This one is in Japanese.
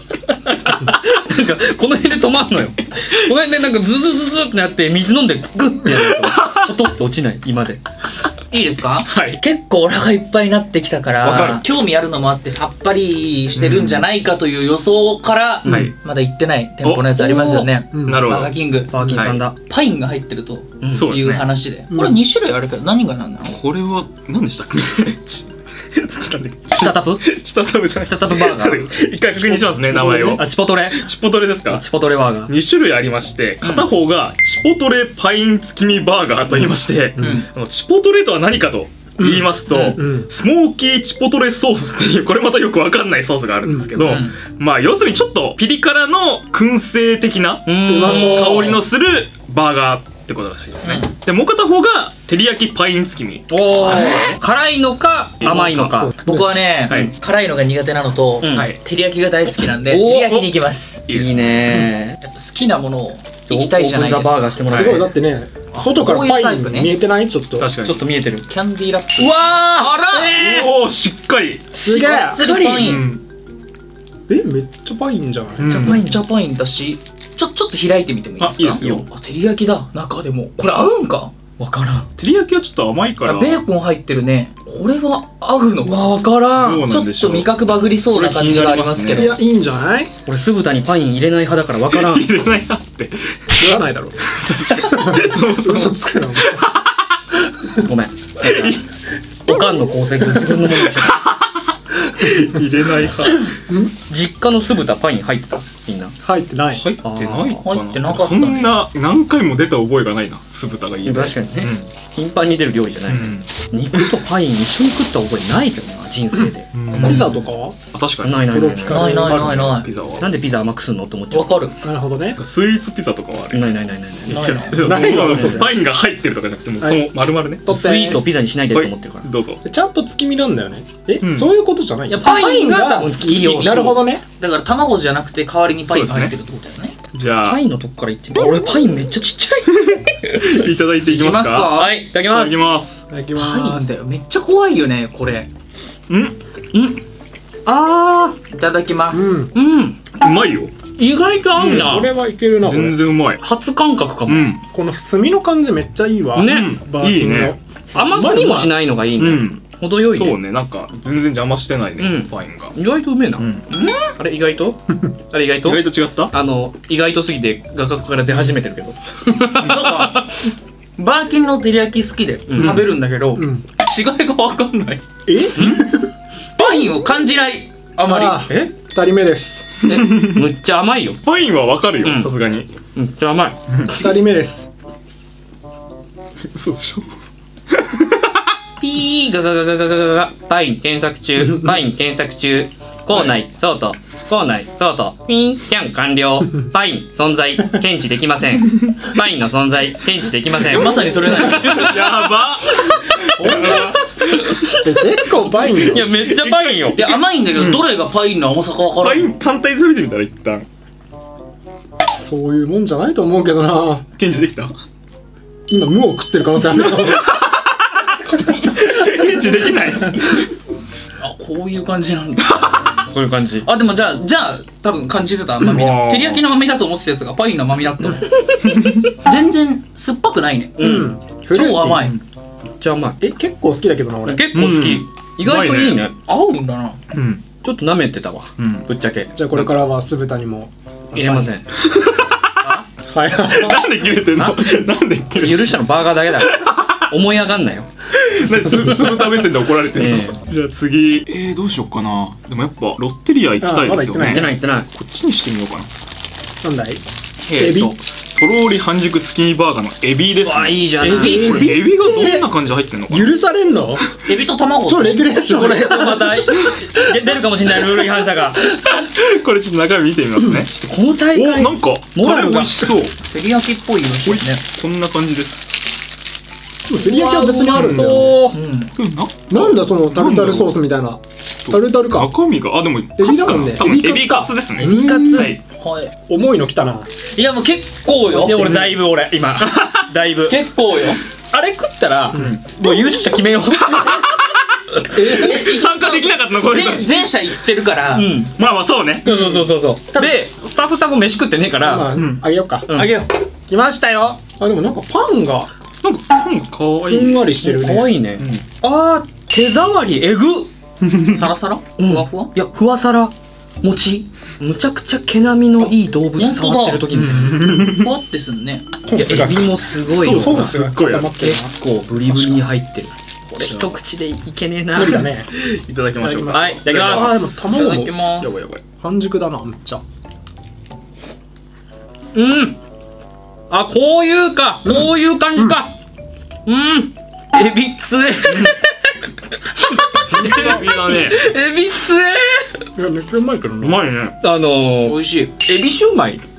んかこの辺で止まんのよ。この辺でなんかズズズズってなって水飲んでグッてやるとポトって落ちない今でいいですか？はい。結構お腹いっぱいになってきたからわかる。興味あるのもあってさっぱりしてるんじゃないかという予想から、はい。まだ行ってない店舗のやつありますよね。うんなるほど。バーガーキング。バーキンさんだ、パインが入ってるというそうですね。話で。うん。これ2種類あるけど何が何なの？これは何でしたっけ？ちちょっと待ってスタタプ下タブじゃない。スタタプバーガー。一回確認しますね名前を。あチポトレ？チポトレですか？チポトレバーガー。2種類ありまして片方がチポトレパイン月見バーガーと言いまして、ん。あのチポトレとは何かと言いますと、うん。スモーキーチポトレソースっていうこれまたよくわかんないソースがあるんですけど、うん。まあ要するにちょっとピリ辛の燻製的なうーん。うまそう香りのするバーガーってことらしいですね、でもう片方が照り焼きパイン月見。おー。辛いのか甘いのか。僕はね、はい。辛いのが苦手なのと、うん。はい。照り焼きが大好きなんでお照り焼きに行きます。いいね。やっぱ好きなものを行きたいじゃないですオーブンザバーガーかしてもらえすごいだってね外からパイン見えてない？ちょっと。確かに。ちょっと見えてる。キャンディーラップ。うわあら。ー。おおしっかり、すげえ。しっかり。パインうん。えめっちゃパインじゃない？うん。ジャパイン。ジャパインだしちょちょっと開いてみてもいいですか？あいいですよ。あ照り焼きだ。中でもこれ合うんか？わからん。照り焼きはちょっと甘いから。あベーコン入ってるね。これは合うのか？わからん。ちょっと味覚バグりそうな感じがありますけど。いやいいんじゃない？俺酢豚にパイン入れない派だからわからん。入れないなって。言わないだろ。嘘つくな。ごめん。おかんの功績を自分のものにして入れない派。実家の酢豚パイン入ってた？みんな。入ってない。入ってないかな。入ってなかったね。そんな何回も出た覚えがないな酢豚がいい確かにね、頻繁に出る料理じゃない、うん。肉とパイン一緒に食った覚えないけどな人生で、うん。ピザとか？はあ確かに。ないないないない。ないないないない。ピザはなんでピザ甘くすんの？って思っちゃう。わかる。なる。ほどねスイーツピザとかはあるないないないないない。ないなそうないの？そうパインが入ってるとかじゃなくてもうその丸々ね。取ってスイーツをピザにしないでって思ってるから、どうぞ。ちゃんと月見なんだよね。え、うん。そういうことじゃないい？やパインが多分月見をなるほどね。だから卵じゃなくて代わりにパインが入ってるってことだよね。じゃあ。パインのとこからいってみよう俺パインめっちゃちっちゃい。いただいていきますか。はいいただきます。いただきます。いただきパます。インだよ。めっちゃ怖いよねこれ。うん。うん。あいただきます、うん。ーうん。うまいよ。意外と合うな、これはいけるなこ全れ然うまい。初感覚かも、うん。この炭の感じめっちゃいいわ。ね。うんバーキンの。いいね。甘すぎもしないのがいいね、うん程よいね。そうねなんか全然邪魔してないねうん。パインが。意外とうめえな、うん。あれ意外と？あれ意外意と外と違った？あの意外とすぎて画角から出始めてるけど。バーキンの照り焼き好きでうん。食べるんだけど、うん。違いが分かんない。え？パインを感じないあまり。あえ？二人目です。え？むっちゃ甘いよ。パインはわかるようん。さすがに。むっちゃ甘い。二人目です。そうでしょピーガガガガガガガガパイン検索中パイン検索中校内ソート校内ソートピンスキャン完了パイン存在検知できませんパインの存在検知できませんまさにそれだよやば結構パインよいやめっちゃパインよいや甘いんだけど、どれがパインの甘さか分からパイン単体で食べてみたら一旦そういうもんじゃないと思うけどな検知できた今無を食ってる可能性ある知できない。あこういう感じなんだ。そういう感じ。あでもじゃあじゃあ多分感じてた甘みだ。照り焼きの甘みだと思ってたやつがパインの甘みだったの。全然酸っぱくないね。うん。超甘い。めっちゃ甘いえ結構好きだけどな俺。結構好き、うん。意外といいね。合うんだな。うん。ちょっと舐めてたわ。うん。ぶっちゃけ。じゃあこれからは酢豚にも。入れません。はい。なんで切れてんの？なんで切れてん許したのバーガーだけだ思い上がんなよ。のスス豚目線で怒られてんの。えじゃあ次。えーどうしようかな。でもやっぱロッテリア行きたいですよあまだね言ってない言ってない。こっちにしてみようかな。なんだい？えーととろーり半熟月見バーガーのエビですね。いいじゃないエビ？これエビがどんな感じで入ってんのかな？許されんの？エビと卵。超レギュレーション。これまたで出るかもしれないルール違反者が。これちょっと中身見てみますね。この大お会なんかタレモラルが美味しそう。照り焼きっぽい色してね。こんな感じです照り焼きは別にあるんだよ、ね、そうん。うん。ななんだそのタルタルソースみたいな。タルタルか。中身があでもエビだもんね。多分エビエビカツですね。エビカツ。はい。はい。重いの来たな。いやもう結構よ。で俺だいぶ俺今。だいぶ。結構よ。あれ食ったら、もう優勝者決めよう。え参加できなかったのこれ。前前者行ってるから、うん。まあまあそうね。そうそうそうそうそう。でスタッフさんも飯食ってねえから、まあん。あげようか。うんあげよ来ましたよ。あでもなんかパンがなんかなんかかわいい。ふんわりしてるね。かわいいね、あー手触りえぐう サラサラ？ふわふわ？いやふわさら。餅むちゃくちゃ毛並みのいい動物触ってる時に。ふわってすんね。いやエビもすごいよ。ソースがすっごい結構ブリブリに入ってる。これ一口でいけねえな。な無理だね。いただきましょう。はいいただきあます。ーでも卵。もやばいやばい。半熟だなめっちゃ。うんあこういうか。こういう感じか。うん、エビつえ。エビだね。エビつえ。いやめっちゃうまいけどうねまいね。あのー、美味しい。エビシューマイ。